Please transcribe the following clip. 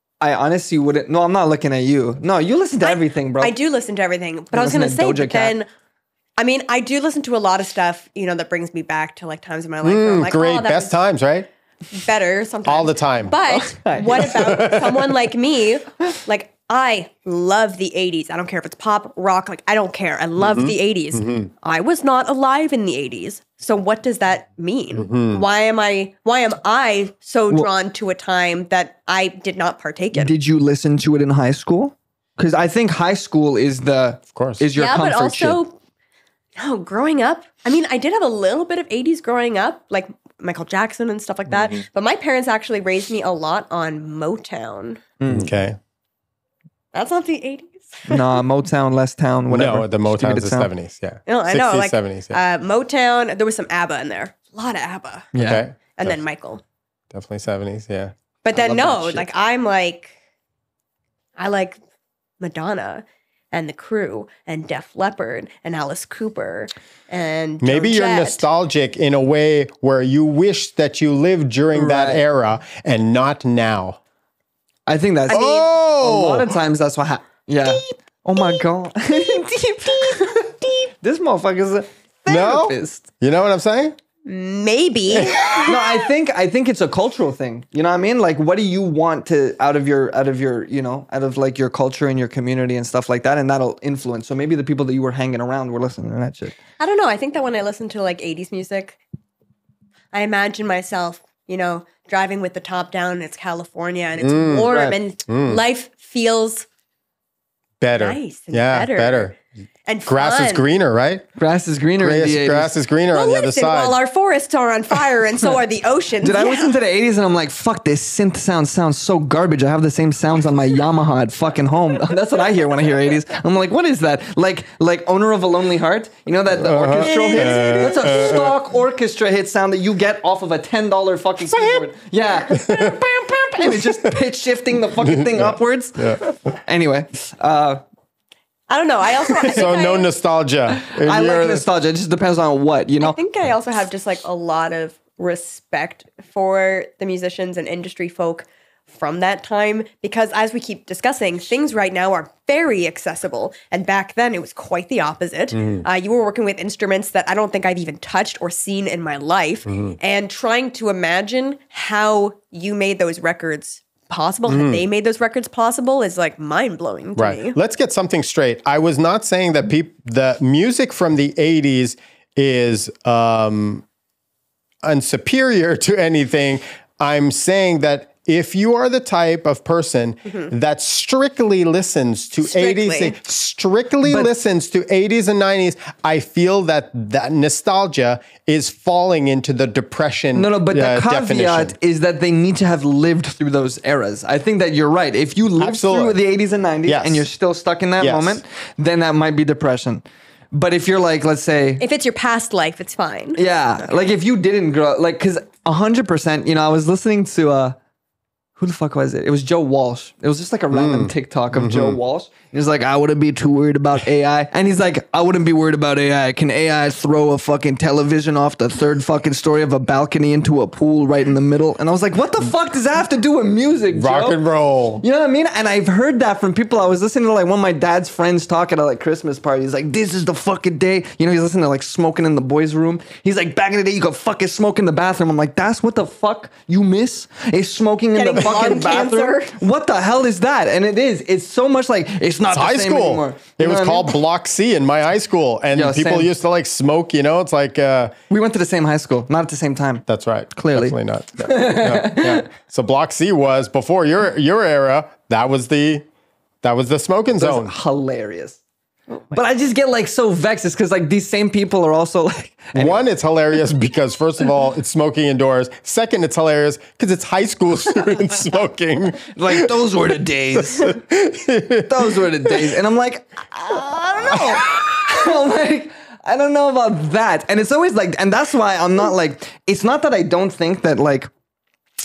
I honestly wouldn't. No, I'm not looking at you. No, you listen to everything, bro. I do listen to everything, but I was gonna say, but then, I mean, I do listen to a lot of stuff, you know, that brings me back to like times in my life. where I'm Mm, like, great, oh, best was times, right? Better sometimes All the time. But what about someone like me? Like I love the 80s. I don't care if it's pop, rock, like I don't care. I love Mm-hmm. the 80s. I was not alive in the 80s. So what does that mean? Mm-hmm. Why am I why am I so drawn to a time that I did not partake in? Did you listen to it in high school? Because I think high school is the of course. is your yeah, comfort but also shit. no, growing up. I mean, I did have a little bit of 80s growing up, like Michael Jackson and stuff like that. Mm-hmm. But my parents actually raised me a lot on Motown. Okay. That's not the 80s. Nah, Motown, Less Town, whatever. No, the Just give Motown's the sound. 70s. Yeah. No, I know. 60s, Like 70s. Yeah. uh, Motown. There was some ABBA in there. A lot of ABBA. Yeah. okay. And then Michael. Definitely 70s. Yeah. But then no, like I'm like, I like Madonna and the Crew and Def Leppard and Alice Cooper and Maybe you're Georgette. nostalgic in a way where you wish that you lived during that era and not now. I think that's mean- oh! a Oh, lot of times that's what happens. Yeah. Oh my god. deep, deep, deep. This motherfucker's a No? therapist. you know what I'm saying? Maybe. no, I think I think it's a cultural thing. You know what I mean? Like what do you want to out of your out of your, you know, out of like your culture and your community and stuff like that and that'll influence. So maybe the people that you were hanging around were listening to that shit. I don't know. I think that when I listen to like 80s music, I imagine myself, you know, driving with the top down it's California and it's mm, warm right. and mm. life feels Better. Nice and yeah, better. better. and Grass is greener, right? Grass is greener in Grass, the 80s. grass is greener Well, on the other listen, side. while our forests are on fire and so are the oceans. Did I listen to the 80s and I'm like, fuck, this synth sound sounds so garbage. I have the same sounds on my Yamaha at fucking home. That's what I hear when I hear 80s. I'm like, what is that? Like like Owner of a Lonely Heart? You know that the Uh-huh. orchestral hits? That's a stock orchestra hit sound that you get off of a $10 fucking keyboard. Yeah. And it's just pitch shifting the fucking thing upwards. Anyway, uh, I don't know. I also I so no I, nostalgia. If I you're- like nostalgia. It just depends on what, you know? I think I also have just like a lot of respect for the musicians and industry folk from that time because as we keep discussing things right now are very accessible. And back then it was quite the opposite. Uh, you were working with instruments that i don't think i've even touched or seen in my life. And trying to imagine how you made those records possible how they made those records possible is like mind-blowing to me. Right. Let's get something straight. I was not saying that peop- the music from the 80s is um, unsuperior to anything. I'm saying that if you are the type of person that strictly listens to 80s, Strictly. strictly listens to 80s and 90s, I feel that that nostalgia is falling into the depression. No, no, but uh, the caveat definition. is that they need to have lived through those eras. I think that you're right. If you lived Absolutely. through the 80s and 90s Yes. and you're still stuck in that Yes. moment, then that might be depression. But if you're like, let's say, if it's your past life it's fine yeah, like if you didn't grow, like, because 100%, you know, I was listening to, uh, who the fuck was it? It was Joe Walsh. It was just like a Mm. random TikTok of Mm-hmm. Joe Walsh. He was like, I wouldn't be too worried about AI. And he's like, I wouldn't be worried about AI. Can AI throw a fucking television off the third fucking story of a balcony into a pool right in the middle? And I was like, what the fuck does that have to do with music? Rock Joe? and roll. You know what I mean? And I've heard that from people. I was listening to like one of my dad's friends talking at like Christmas parties. Like, this is the fucking day. You know, he's listening to like smoking in the boys' room. He's like, back in the day, you could fucking smoke in the bathroom. I'm like, that's what the fuck you miss? Is smoking in the fucking bathroom? cancer. What the hell is that? And it is. It's so much like it's not It's the high same school. anymore. It You was what I called mean? Block C in my high school, and Yeah, people same. used to like smoke. You know, it's like uh, We went to the same high school, not at the same time. that's right. Clearly. definitely not. Yeah. So Block C was before your your era. That was the that was the smoking zone. It's hilarious. But I just get like so vexed because like these same people are also like One, it's hilarious because first of all, it's smoking indoors. Second, it's hilarious because it's high school students smoking. like those were the days. those were the days. And I'm like, I don't know. I'm like, I don't know about that. And it's always like, and that's why I'm not like, it's not that I don't think that like,